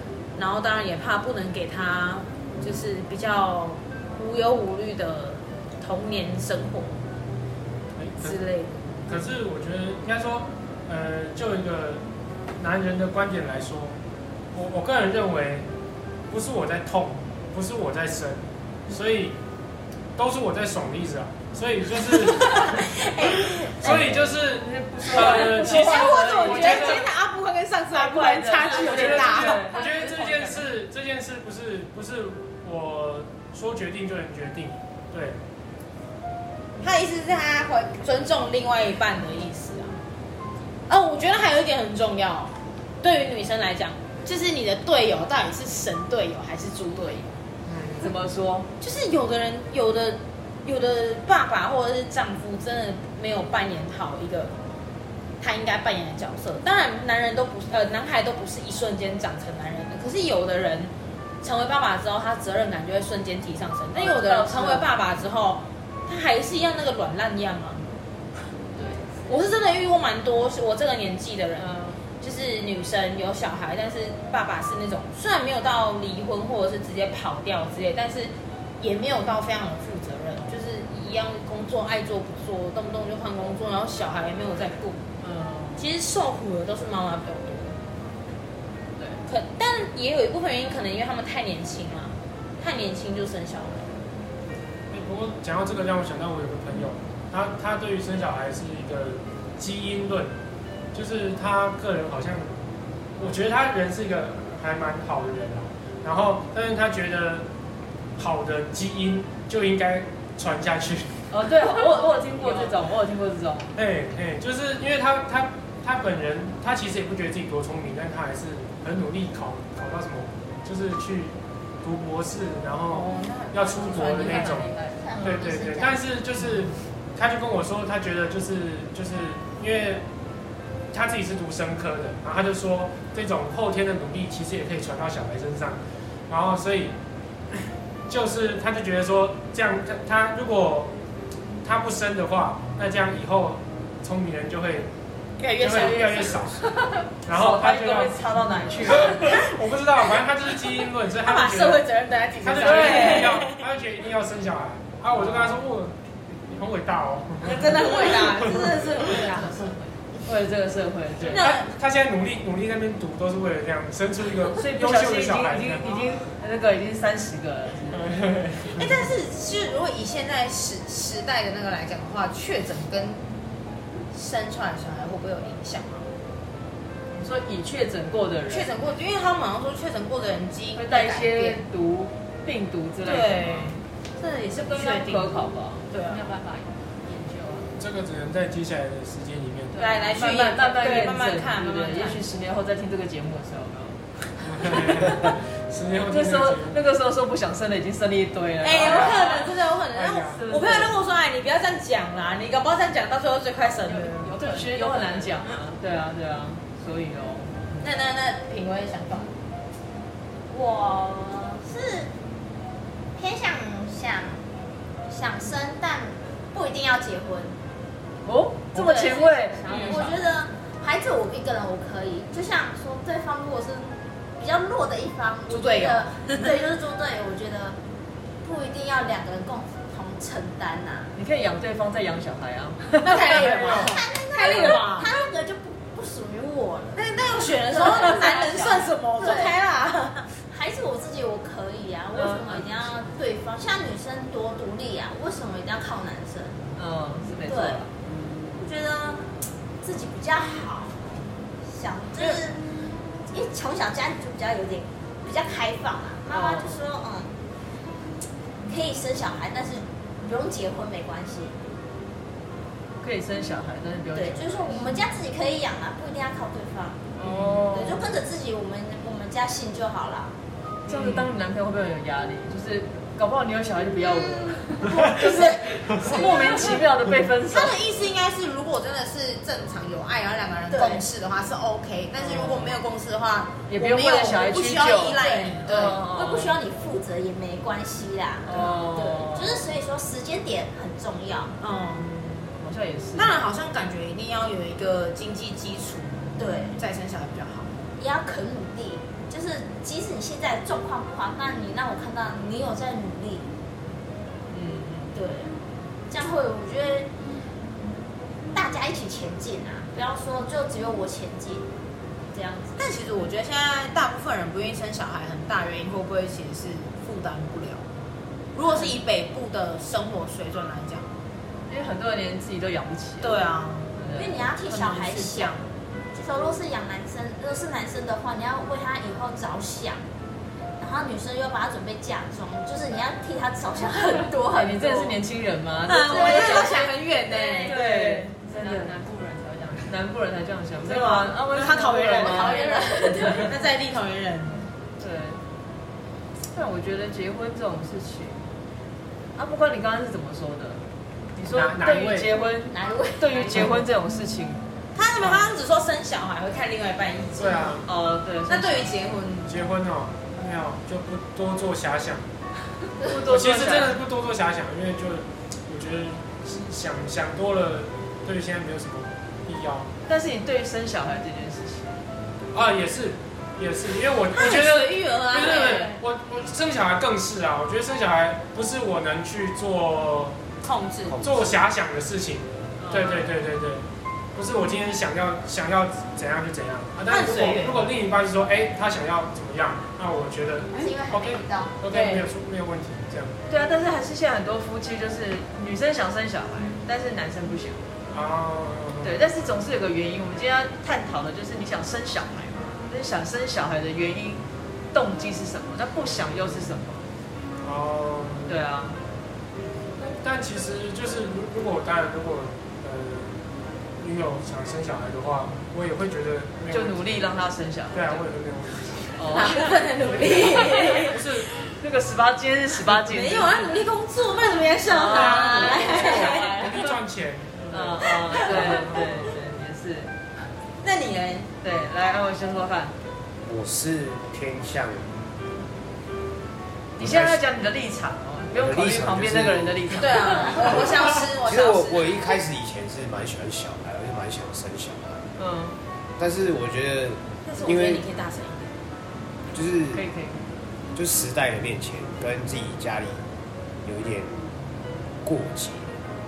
然后当然也怕不能给他就是比较无忧无虑的童年生活。哎可之类的。可是我觉得应该说，呃，就一个男人的观点来说，我我个人认为，不是我在痛，不是我在生，所以都是我在爽的意思啊。所以 就是，所以就是，呃，其哎，实或者我我觉觉得今得天的阿布宽跟上次阿布宽差距有我觉点得大。我觉得这件事，这件事不是不是我说决定就能决定，对，他的意思是他会尊重另外一半的意思啊。哦，我觉得还有一点很重要，对于女生来讲，就是你的队友到底是神队友还是猪队友？嗯怎么说？就是有的人，有的有的爸爸或者是丈夫真的没有扮演好一个他应该扮演的角色。当然，男人都不是呃，男孩都不是一瞬间长成男人的，可是有的人成为爸爸之后，他责任感就会瞬间提上升。但有的倒人是成为爸爸之后，他还是一样那个软烂样啊。对，我是真的遇过蛮多，是我这个年纪的人，嗯，就是女生有小孩，但是爸爸是那种虽然没有到离婚或者是直接跑掉之类，但是也没有到非常负责任，就是一样工作爱做不做，动不动就换工作，然后小孩也没有在顾。嗯，其实受苦的都是妈妈比较多。可但也有一部分原因，可能因为他们太年轻了，太年轻就生小孩。哎不过讲到这个，让我想到我有个朋友，他他对于生小孩是一个基因论，就是他个人好像，我觉得他人是一个还蛮好的人啊。然后，但是他觉得好的基因就应该传下去。哦，对，我我有听过这种，我有听过这种，哎哎，就是因为他他他本人，他其实也不觉得自己多聪明，但他还是很努力考考到什么，就是去读博士，然后哦，那要出国的那种。对对对对，但是就是他就跟我说，他觉得就是就是因为他自己是读生科的，然后他就说这种后天的努力其实也可以传到小孩身上，然后所以就是他就觉得说这样他他如果他不生的话，那这样以后聪明人就会哎越就来越少会越来越少， 然后他手就都要会差到哪里去？啊我不知道，反正他就是基因论，所以他他把就觉得社会责任担在自己他身就上。觉得一定要，他就觉得一定要生小孩。啊，我就跟他说，我你很伟大哦。 真的很伟大，真的是很伟大。为了这个社会，对，那他他现在努力努力那边读，都是为了这样生出一个所以不优小秀心已经的小孩已。经已经那个已经三十个了，哎、但是是如果以现在时时代的那个来讲的话，确诊跟生出来的小孩会不会有影响啊？你说已确诊过的人，确诊过，因为他们好像说确诊过的人基因会带一改些变毒病毒之类的对吗，，这也是不应确该不定。可考吧？对啊没有，办法研究啊。这个只能在接下来的时间里面。来来去慢慢慢慢对验慢慢证看对不对慢慢看也许十年后再听这个节目的时候，有没有十年后那听这时个候节目那个时候说不想生的，已经生了一堆了。哎、有然后可能，真的有可能。哎然后呀我我朋友就跟我说：“哎，你不要这样讲啦，你搞不好这样讲，到最后最快生了。有对，其实都很难讲啊。对啊，对啊，所以哦，”那那那品味的想法，我是偏向想想生，但不一定要结婚。哦，这么前卫，嗯我觉得孩子我一个人我可以，就像说对方如果是比较弱的一方，我猪队觉友得对，就是猪队友。我觉得不一定要两个人共同承担啊呐、你可以养对方，再养小孩啊。那太累了吧？太累了吧？他那个就不不属于我了。那那要选的时候，男人算什么？我说开啦。 孩子我自己我可以啊，为什么一定要对方？像女生多独立啊，为什么一定要靠男生？嗯，是没错对啦。我觉得自己比较好，想就是因为从小家里就比较有点比较开放啊，妈妈就说嗯，可以生小孩，但是不用结婚没关系。可以生小孩，但是不用对，就是说我们家自己可以养啊，不一定要靠对方。哦对，就跟着自己我们我们家姓就好了。这样子当你男朋友会不会有压力？就是搞不好你有小孩就不要我，就是 莫名其妙的被分 手他。的意思应该是，如果真的是正常有爱，然后两个人共事的话是 OK，但是如果没有共事的话，也不我没用有，为了小孩我不屈需就要依赖你。对，我也不需要你负责也没关系啦。嗯哦对，就是所以说时间点很重要。嗯，好像也是。当然好像感觉一定要有一个经济基础，对，再生小孩比较好。也要肯努力。就是即使你现在状况不好，但你让我看到你有在努力，嗯，嗯对，这样会我觉得大家一起前进啊，不要说就只有我前进这样子。但其实我觉得现在大部分人不愿意生小孩，很大原因会不会其实是负担不了？如果是以北部的生活水准来讲，因为很多人连自己都养不起。对啊，因对为你要替小孩想，就说若是养男生，若是男生的话，你要为他以后着想，然后女生又把他准备嫁妆，就是你要替他着想很多哇，很你多。真的是年轻人吗？啊，我们这这都想很远呢、对，真真的的南部人才会这样。南部人才这样想，真的吗啊，我也是他桃园人南部桃 园人对那在地桃园人，对。但我觉得结婚这种事情，啊，不管你刚刚是怎么说的，你说哪哪对一于位结婚，难为。对于结婚这种事情，他怎么他只说生小孩会看另外一半意见？对啊，呃，对，那对于结婚，结婚哦，没有就不多做遐想。不我多其说实真的不多做遐想，因为就我觉得想想多了，对于现在没有什么必要。但是你对于生小孩这件事情，啊，也是也是，因为我我他很觉得。随遇而不是不是不是安，欸我我生小孩更是啊，我觉得生小孩不是我能去做控制。做遐想的事情，嗯对对对对对，不是我今天想要想要怎样就怎样啊。但是如按随果缘如果另一半是说，哎、他想要怎么样，那我觉得是因为还没遇到， OK 对没有出没有问题，这样对啊，但是还是现在很多夫妻就是女生想生小孩，嗯但是男生不想。啊。对，但是总是有个原因。我们今天要探讨的就是你想生小孩嘛，就是想生小孩的原因、动机是什么？那不想又是什么？哦、对啊，但其实就是如如果当然如果呃女友想生小孩的话，我也会觉得没有就问题努力让他生小孩。对啊，我也会没有问题。哦，很努力，不是 那个十八，今天是十八禁。没有啊，努力工作，不然怎么养小啊孩？努力赚钱，嗯嗯，对对对，也是。那你呢？对，来，让我先说看。我是偏向你现在要讲你的立场哦，你不用考虑旁边那个人的立场。对 啊，我消失，我其实消我失。我一开始以前是蛮喜欢小孩，我就蛮想生小孩，嗯，但是我觉得但是我觉得你可以大声一点。就是可以可以。就时代的面前，跟自己家里有一点过节，